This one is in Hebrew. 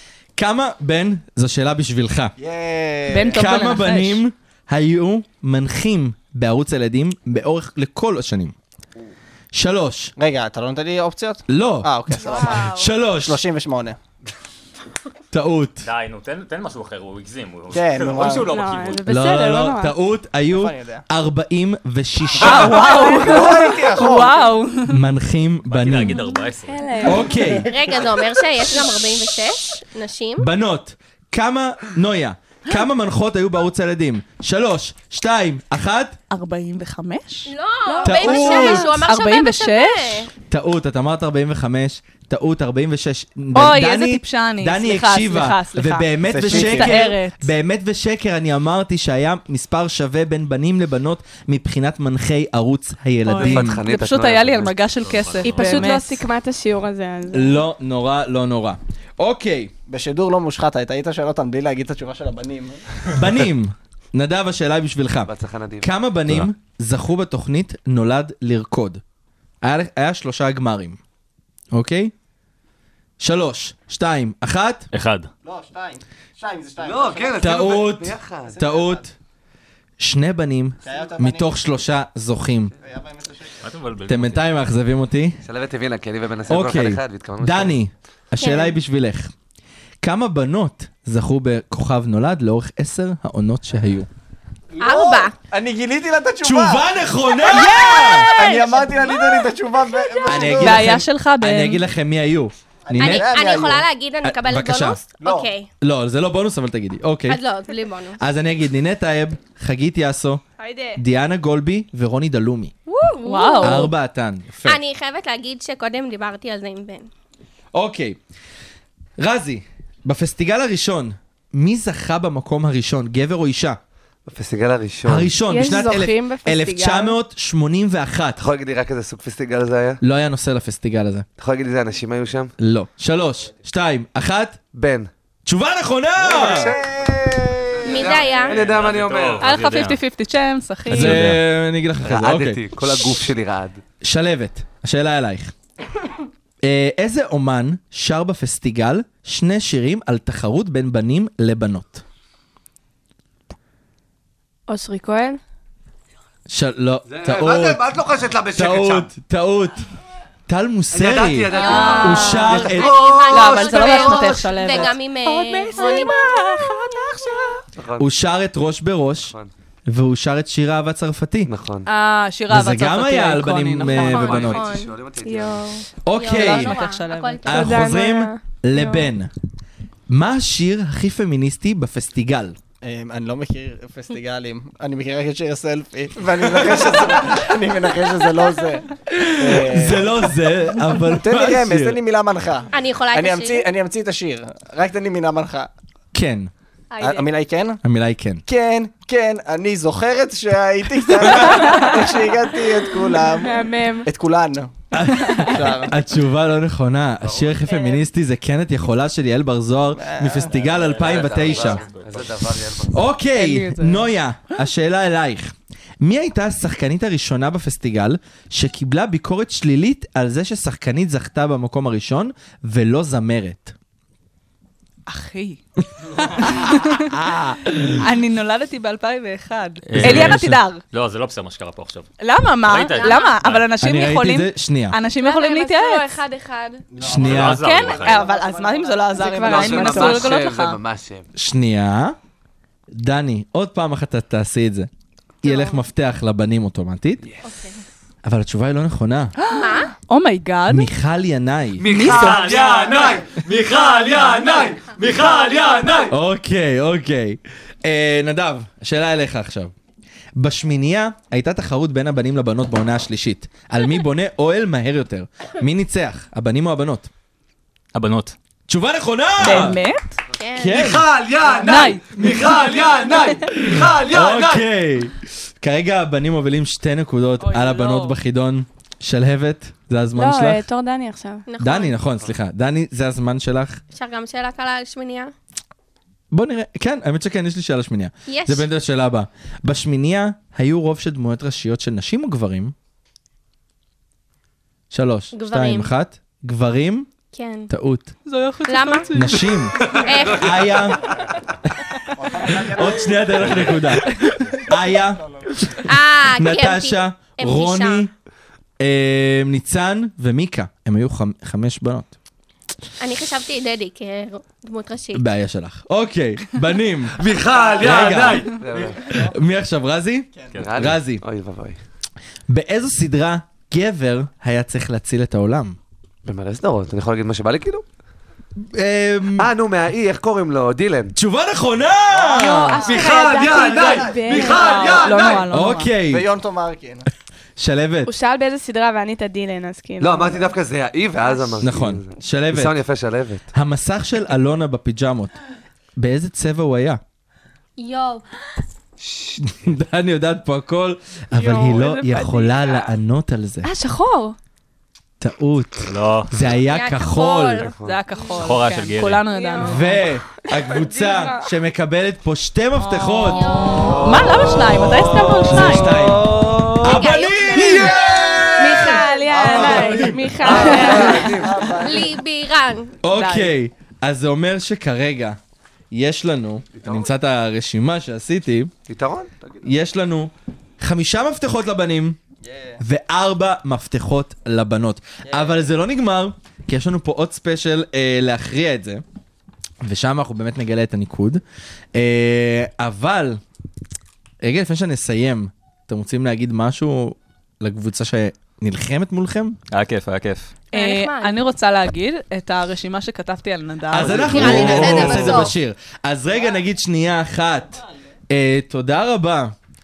כמה, בן, זו שאלה בשבילך. ייי. בן טוב כמה בלנחש. בנים היו מנחים בערוץ הילדים באורך לכל השנים? שלוש. רגע, אתה לא נותן לי אופציות? לא. אה, אוקיי, סבבה. שלוש. 38. טעות. די, נו, תן תן משהו אחר, הוא הגזים. הוא- כן, נו, רואים שהוא לא לא, בכיוון. זה לא, בסדר, לא, לא לא, נורא. טעות, היו איפה אני יודע? אה, 46 וואו. מנחים באתי בנים. להגיד 14. אוקיי, רגע, זה אומר שיש גם 46 נשים? בנות, כמה, נויה, כמה מנחות היו בערוץ הילדים? שלוש, שתיים, אחת, 45? לא, טעות. 46, הוא אמר שווה 46? בשווה. טעות, את אמרת 45, טעות 46. אוי, דני- איזה טיפשה אני. דני סליחה, הקשיבה, סליחה, סליחה. ובאמת זה ושקר, מצטערת. באמת ושקר אני אמרתי שהיה מספר שווה בין בנים לבנות מבחינת מנחי ערוץ הילדים. אוי. חנית, זה את פשוט לא היה לי על יודעת. מגע של כסף, אה, היא פשוט לא סיכמה את השיעור הזה, אז... לא נורא, לא נורא. אוקיי, בשידור לא מושחת, אתה היית שואל אותם בלי להגיד את התשובה של הבנים. בנים, נדב, השאלה היא בשבילך. בהצלחה נדיב. כמה בנים זכו בתוכנית נולד לרקוד? היה, היה שלושה גמרים, אוקיי? שלוש, שתיים, אחת, אחד. לא, שתיים. שתיים זה שתיים. לא, כן, עשינו טעות, ב- ביחד. טעות. שני בנים היה יותר בנים. מתוך שלושה זוכים. היה בהם את השקר. מה אתם מבלבלים? אתם בינתיים מאכזבים אותי. שלוות הבינה, כי אני ובן עשינו כל אחד אוקיי, אחד, והתכוונו... דני, השאלה כן. היא בשבילך. כמה בנות זכו בכוכב נולד לאורך עשר העונות שהיו? ארבע. אני גיליתי לה את התשובה. תשובה נכונה! אני אמרתי לה, ליטרלי את התשובה. ב- כן, אני אגיד בעיה לכם- שלך, בן. אני אגיד לכם מי היו. נינת? אה. אני- אני יכולה לא. להגיד אה, אני מקבלת בבקשה. בונוס? אוקיי. לא, זה לא בונוס, אבל תגידי. אוקיי. אז לא, אז בלי בונוס. אז אני אגיד, נינת טייב, חגית יאסו, היידה. דיאנה גולבי ורוני דלומי. וואו. ארבעתן, יפה. אני חייבת להגיד שקודם דיברתי על זה עם לא, בן. אוקיי. רזי, בפסטיגל הראשון, מי זכה במקום הראשון, גבר או אישה? בפסטיגל הראשון. הראשון, יש בשנת זוכים אלף- בפסטיגל? 1981. אתה יכול להגיד לי רק איזה סוג פסטיגל זה היה? לא היה נושא לפסטיגל הזה. אתה יכול להגיד לי איזה אנשים היו שם? לא. שלוש, שתיים, אחת. בן. תשובה נכונה! מי אה, זה כן, היה? אני יודע מה אני אומר. היה לך 50-50 צ'אנס, אחי. אז אה, אני אגיד לך אחרי זה, אוקיי. רעדתי, כל הגוף שלי רעד. שלהבת, השאלה אלייך. אה, איזה אומן שר בפסטיגל שני שירים על תחרות בין בנים לבנות? אושרי כהן? של... לא, טעות. אה, מה זה, מה את לוחשת לה בשקט שם? טעות, טעות. טל מוסרי. ידעתי, ידעתי. הוא שר את... לא, אבל זה לא באשמתך שלהבת. וגם עם... אה, רוני- אה, הוא שר את ראש בראש, נכון. והוא שר את שיר אהבה צרפתי. נכון. אה, שירה, וזה גם היה על בנים אה, נכון, ובנות. נכון. שואלים אותי, הייתי אומר. יואו. יואו, אוקיי, לא נורא, מתח שלהבת. הכל טוב. אנחנו תודה, חוזרים נויה. לבן. מה השיר הכי פמיניסטי בפסטיגל? כן. אמ, אני לא מכיר פסטיגלים, אני מכיר רק את שיר סלפי, ואני מנחש שזה- אני מנחש שזה לא זה. אה, זה לא זה, אבל מה השיר? תן לי רמז, תן לי מילה מנחה. אני יכולה את אני השיר? אמציא- אני אמציא את השיר, רק תן לי מילה מנחה. כן, היידה. המילה היא כן? המילה היא כן. כן, כן, אני זוכרת שהייתי קטנה, איך שהגעתי את כולם. מהמם. את כולן. אפשר. התשובה לא נכונה, השיר הכי פמיניסטי זה כן את יכולה של יעל בר זוהר מפסטיגל 2009. איזה דבר, יאללה. אוקיי, נויה, השאלה אלייך. מי הייתה השחקנית הראשונה בפסטיגל שקיבלה ביקורת שלילית על זה ששחקנית זכתה במקום הראשון ולא זמרת? אחי. אני נולדתי ב-2001. אה, אליאנה ש- תידר. לא, זה לא בסדר מה שקרה פה עכשיו. למה? מה? ראית את זה? למה? אבל אנשים אני ראיתי את יכולים... זה, שנייה, אנשים יכולים אה, למה הם לא עשו לו להתייעץ. אחד-אחד? שנייה, עזר לי בחיים. כן, אבל אז מה אם זה לא עזר? הם כבר עדיין היה. ינסו ממש, לגלות לך. זה ממש... שנייה. דני, עוד פעם אחת את תעשי את זה. ילך מפתח לבנים אוטומטית, אבל התשובה היא לא נכונה. אומייגאד. מיכל ינאי. מיכל ינאי! מיכל ינאי! מיכל ינאי! אוקיי, אוקיי. אה, נדב, שאלה אליך עכשיו. בשמינייה הייתה תחרות בין הבנים לבנות בעונה השלישית. על מי בונה אוהל מהר יותר. מי ניצח, הבנים או הבנות? הבנות. תשובה נכונה! באמת? כן. כן, ניי. מיכל ינאי! מיכל אוקיי. כרגע הבנים מובילים שתי נקודות אוי, על לא. הבנות בחידון. שלהבת, זה לא, הזמן אה, שלך. תור דני עכשיו. נכון. דני, נכון, סליחה. דני, זה הזמן שלך. אפשר גם שאלה קלה על שמינייה? בוא נראה, כן, האמת שכן, יש לי שאלה שמינייה. יש. זה באמת השאלה הבאה. בשמינייה היו רוב של דמויות ראשיות של נשים או גברים? שלוש, גברים. שתיים, אחת. גברים, כן. אה, טעות. זה היה חצי למה? חצי. נשים, איך? איה. עוד שנייה אתן לך נקודה. איה, אה, כי הם נטשה, הם רוני, אה, ניצן ומיקה. הם היו חמ- חמש בנות. פי- אני חשבתי את דדי כדמות כן. ראשית. בעיה שלך. אוקיי, בנים. מיכל ינאי. ינאי! מי עכשיו, רזי? כן. רזי. אוי ואבוי. באיזו סדרה גבר היה צריך להציל את העולם? במלא סדרות, אני יכול להגיד מה שבא לי כאילו? אמ, אה, נו, מהאי, איך קוראים לו? דילן. תשובה נכונה! אה. מיכל, ינאי! לא נורא, לא נורא. אוקיי, ויונטו מרקין. שלבת. הוא שאל באיזה סדרה וענית דילן, אז כאילו... לא, אמרתי דווקא זה האי, ואז אמרתי... נכון, זה. ניסיון שלבת. יפה שלהבת. המסך של אלונה בפיג'מות, באיזה צבע הוא היה? יואו. דני יודעת פה הכל, אבל יואו, היא לא איזה יכולה לענות על זה. אה, שחור. טעות. לא. זה היה היה כחול. כחול. זה היה כחול. שחור היה כן, של גרי. כולנו ידענו. והקבוצה שמקבלת פה שתי מפתחות, מה, למה שניים? מתי הסכמנו על זה שניים? שתיים. רגע, היו שתיים. מיכל, יאללה, מיכל. ליבירן. אוקיי, אז זה אומר שכרגע יש לנו, אני אמצא את הרשימה שעשיתי, יתרון? תגיד. יש לנו חמישה מפתחות לבנים וארבע מפתחות לבנות. אבל זה לא נגמר, כי יש לנו פה עוד ספיישל אה, להכריע את זה, ושם אנחנו באמת נגלה את הניקוד. אה, אבל, רגע לפני שנסיים, אתם רוצים להגיד משהו לקבוצה נלחמת מולכם? היה כיף, היה כיף. אה, אני רוצה להגיד את הרשימה שכתבתי על נדב. אז אנחנו נעשה את זה בשיר. אז רגע, נגיד שנייה אחת. אה, תודה רבה,